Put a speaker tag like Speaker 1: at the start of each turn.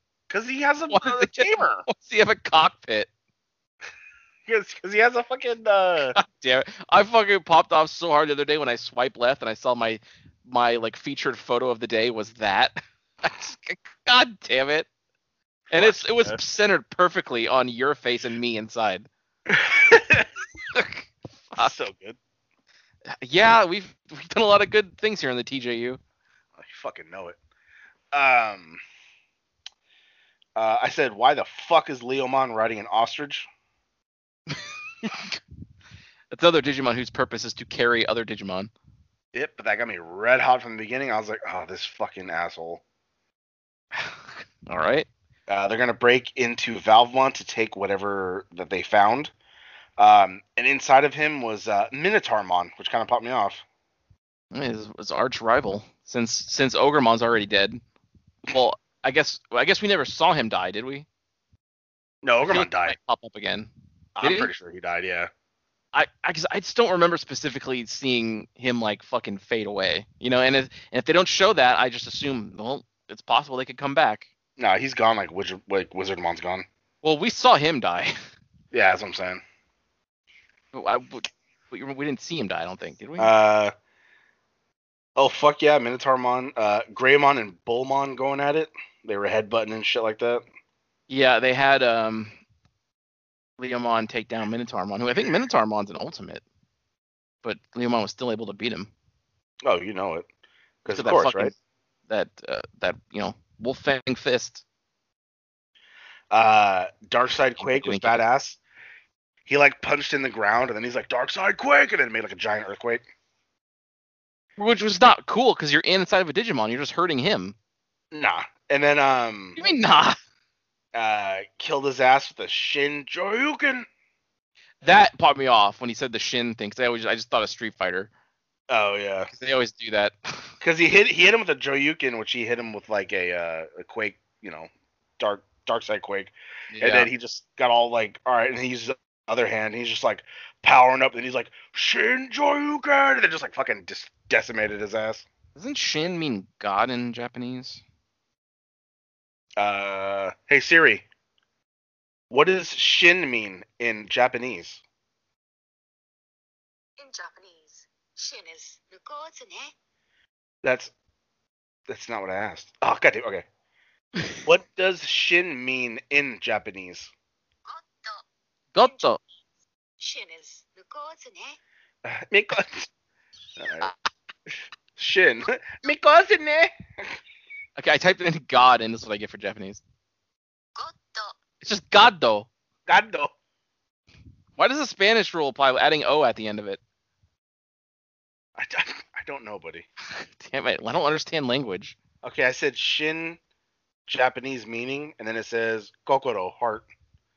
Speaker 1: Because he has a,
Speaker 2: Why does
Speaker 1: a
Speaker 2: he have-
Speaker 1: gamer.
Speaker 2: Why does he have a cockpit?
Speaker 1: Because he has a fucking. Uh...
Speaker 2: Damn it! I fucking popped off so hard the other day when I swiped left and I saw my my like featured photo of the day was that. I just- God damn it! And it's it was
Speaker 1: Fuck,
Speaker 2: centered perfectly on your face and me inside.
Speaker 1: That's so good.
Speaker 2: yeah, we've we've done a lot of good things here in the TJU.
Speaker 1: I fucking know it. Um. Uh, I said, why the fuck is Leomon riding an ostrich?
Speaker 2: It's other Digimon whose purpose is to carry other Digimon.
Speaker 1: Yep, but that got me red hot from the beginning. I was like, oh, this fucking asshole.
Speaker 2: All right.
Speaker 1: Uh, they're gonna break into Valvemon to take whatever that they found. Um, and inside of him was uh, Minotaurmon, which kind of popped me off.
Speaker 2: I mean, his, his arch rival since since Ogremon's already dead. Well, I guess well, I guess we never saw him die, did we?
Speaker 1: No,
Speaker 2: I feel
Speaker 1: Ogremon
Speaker 2: like he
Speaker 1: died.
Speaker 2: might Pop up again.
Speaker 1: I'm
Speaker 2: did he?
Speaker 1: pretty sure he died. Yeah.
Speaker 2: I I, 'cause I just don't remember specifically seeing him like fucking fade away. You know, and if, and if they don't show that, I just assume well, it's possible they could come back.
Speaker 1: No, he's gone. Like Wizard, like Wizardmon's gone.
Speaker 2: Well, we saw him die.
Speaker 1: Yeah, that's what I'm saying.
Speaker 2: But I, but we, we didn't see him die. I don't think, did we?
Speaker 1: Uh, oh fuck yeah, Minotaurmon, uh, Greymon, and Bullmon going at it. They were headbutting and shit like that.
Speaker 2: yeah, they had um. Leomon take down Minotaurmon, who I think Minotaurmon's an ultimate, but Leomon was still able to beat him.
Speaker 1: Oh, you know it. Because
Speaker 2: to
Speaker 1: of
Speaker 2: that
Speaker 1: course,
Speaker 2: fucking-
Speaker 1: right?
Speaker 2: That uh, that you know wolf fang fist.
Speaker 1: Uh, Darkseid Quake was
Speaker 2: Doing it.
Speaker 1: badass. He like punched in the ground and then he's like Darkseid Quake and then it made like a giant earthquake.
Speaker 2: Which was not cool because you're inside of a Digimon. You're just hurting him.
Speaker 1: Nah. And then um
Speaker 2: You mean nah?
Speaker 1: uh killed his ass with a Shin Joryuken.
Speaker 2: That popped me off when he said the shin thing. 'cause I always I just thought of Street Fighter.
Speaker 1: Oh yeah.
Speaker 2: 'Cause they always do that.
Speaker 1: Because he hit he hit him with a Joryuken, which he hit him with like a uh, a quake, you know, dark dark side quake,
Speaker 2: Yeah.
Speaker 1: and then he just got all like, all right, and he uses the other hand, and he's just like powering up, and he's like Shin Joryuken, and then just like fucking just decimated his ass.
Speaker 2: Doesn't shin mean god in Japanese?
Speaker 1: Uh, hey Siri, what does Shin mean in Japanese?
Speaker 3: In Japanese, shin is ne.
Speaker 1: That's that's not what I asked. Oh goddamn. Okay. what does Shin mean in Japanese?
Speaker 2: Goto.
Speaker 3: Shin is ne.
Speaker 1: Because. Shin. Because in there.
Speaker 2: Okay, I typed in god and this is what I get for Japanese.
Speaker 3: Goto.
Speaker 2: It's just god though.
Speaker 1: God no.
Speaker 2: Why does the Spanish rule apply with adding o at the end of it?
Speaker 1: I, don't- I don't know, buddy.
Speaker 2: Damn it! I don't understand language.
Speaker 1: Okay, I said Shin, Japanese meaning, and then it says Kokoro, heart.